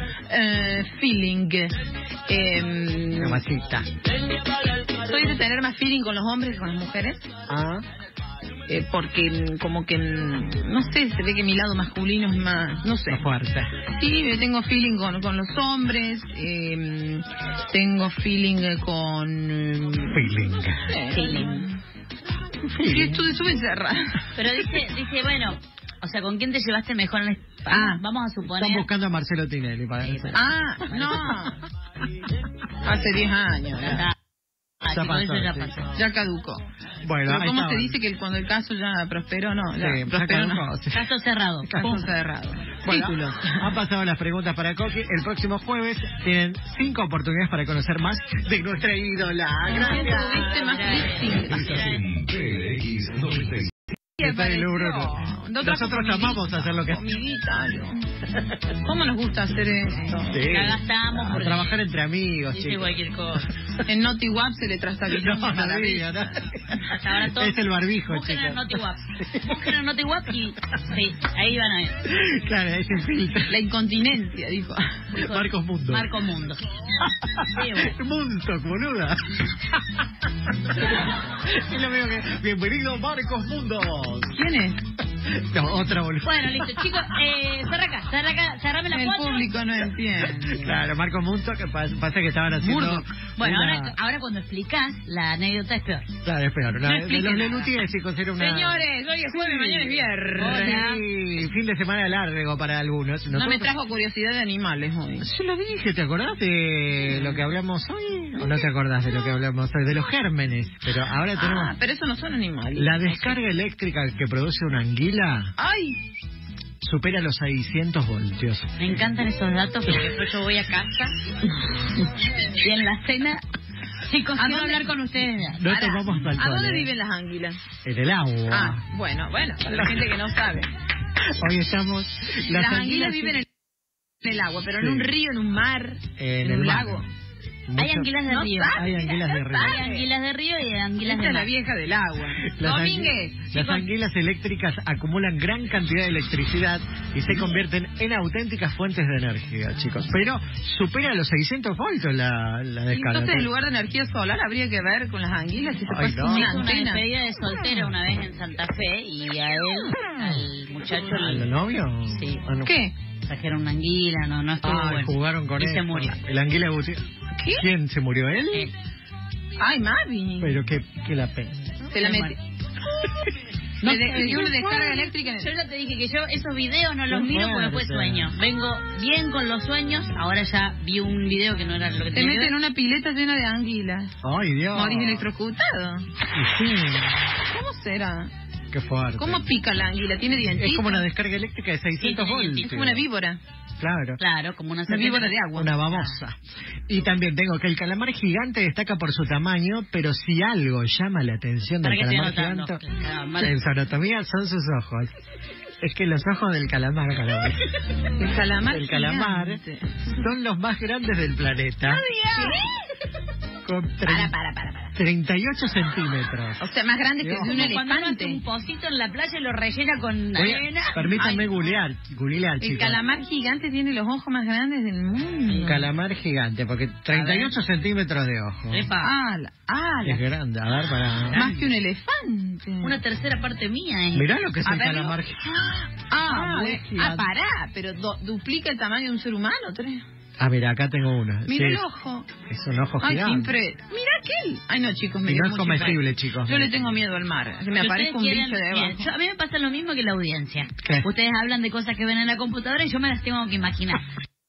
Eh, feeling. Mamacita. soy de tener más feeling con los hombres que con las mujeres. Ah. Eh, porque mm, como que, no sé, se ve que mi lado masculino es más, no sé. Más fuerte. Sí, yo tengo feeling con, con los hombres, eh, tengo feeling con... Feeling. eh, Feeling. Sí, estuve, estuve encerrada. Pero dice, dice, bueno, o sea, ¿con quién te llevaste mejor en el... Ah. vamos a suponer... Están buscando a Marcelo Tinelli para Sí, eso. Ah, no. Hace 10 años. Ya. Ah, Ya pasó, ya sí. pasó. Ya caducó. Bueno, Pero ¿cómo se dice que el- cuando el caso ya prosperó? No, ya Sí, ya prosperó no. caducó, sí. Caso cerrado. Caso Pum. cerrado. Bueno, Títulos. han pasado las preguntas para Coqui. El próximo jueves tienen cinco oportunidades para conocer más de nuestra ídola. Gracias. Tuviste más lifting. PX 96. Está el Bruno. De otra Nosotros amamos hacer lo que algo. ¿Cómo nos gusta hacer esto? Sí. La gastamos porque- trabajar entre amigos, Dice chicos. cualquier cosa. En Naughty Wap se le trastabilló No, no, no. Es el barbijo, Busquen chicos. en NotiWap. Busquen en NotiWap y sí, ahí van a ver. Claro, es filtro. La incontinencia, dijo. Marcos Mundo. Marco Mundo. Mundo, boluda. es lo mismo que. Bienvenido, Marcos Mundos. ¿Quién es? No, otra boluda. Bueno, listo. Chicos, eh, cerra acá, cerra acá, cerrame la El cuatro. público no entiende. Claro, Marcos Mundo, que pas- pasa que estaban haciendo. Murdoch. Bueno, una- ahora, ahora cuando explicás, la anécdota es peor. Claro, es peor. Una, No de los. Lelutíes sí considera una. Señores, hoy es jueves, mañana es viernes. Sí, fin de semana largo para algunos. No me Nosotros- trajo curiosidad de animales hoy. Yo lo dije, ¿te acordás de lo que hablamos hoy? ¿O no te acordás de lo que hablamos hoy? De los gérmenes. Pero ahora tenemos. Ah, pero eso no son animales. La descarga eléctrica que produce una anguila Ay, supera los 600 voltios. Me encantan esos datos porque después yo voy a casa y en la cena, chicos, ¿A quiero dónde? hablar con ustedes. No pará. tomamos alcohol. ¿A dónde viven las anguilas? En el agua. Ah, bueno, bueno, para la gente que no sabe. Hoy estamos. Las, anguilas viven en en el agua, pero Sí. en un río, en un mar, En en, el un mar. lago. Hay anguilas de No río. sabe. Hay anguilas de río. Hay anguilas de río y anguilas Esta de es la vieja del agua. Las, Domínguez. las anguilas eléctricas acumulan gran cantidad de electricidad y se convierten en auténticas fuentes de energía, chicos. Pero supera los 600 volts la, la Y descarga. entonces, en lugar de energía solar, habría que ver con las anguilas si se Ay, puede no. una una despedida de soltera una vez en Santa Fe y a él, al muchacho, ¿Al novio? Sí. Ah, no. ¿Qué? trajeron una anguila, no, no estuvo Ah, bueno. jugaron con y él. se murió. El anguila Guti- ¿Qué? ¿Quién se murió? ¿Él? Ay, Mavi. Pero qué, qué la pena. Se la mete. No, le, de- le dio una no descarga fue. eléctrica en Yo el... ya te dije que yo esos videos no los Qué miro porque después sueño. Vengo bien con los sueños, ahora ya vi un video que no era lo que Te tenía que mete en una pileta llena de anguilas. Ay, Dios. Morís electrocutado. Sí, ¿Cómo será? Qué fuerte. ¿Cómo pica la anguila? ¿Tiene dientitos? Es como una descarga eléctrica de 600 Sí, tiene volts. dientitos. Es como una víbora. Claro. Claro, como una Una víbora de agua. Una babosa. Y también tengo que el calamar gigante destaca por su tamaño, pero si algo llama la atención ¿Para del calamar gigante, Calamar. en su anatomía son sus ojos. Es que los ojos del calamar, calamar, El calamar. el calamar gigante. son los más grandes del planeta. Con Para, para, para, para. 38 centímetros. O sea, más grande que de un elefante. un pocito en la playa y lo rellena con arena. permítanme googlear, googlear, El chicos. calamar gigante tiene los ojos más grandes del mundo. Un calamar gigante, porque 38 centímetros de ojo. Epa, ¡Ala! ¡Ala! Es grande, a ver, para... Más que un elefante. una tercera parte mía es. Mirá lo que es A el verlo. calamar Ah, Ah, bueno. es ah, gigante. pará, pero do- duplica el tamaño de un ser humano, tres. Ah, mira, acá tengo uno. Mira Sí, el ojo. Es un ojo Ay, gigante. siempre. Mira aquel. Ay, no, chicos, me Y no es mucho comestible, chicos. Yo le tengo miedo al mar. Que me aparezca un bicho de abajo. a mí me pasa lo mismo que la audiencia. ¿Qué? Ustedes hablan de cosas que ven en la computadora y yo me las tengo que imaginar.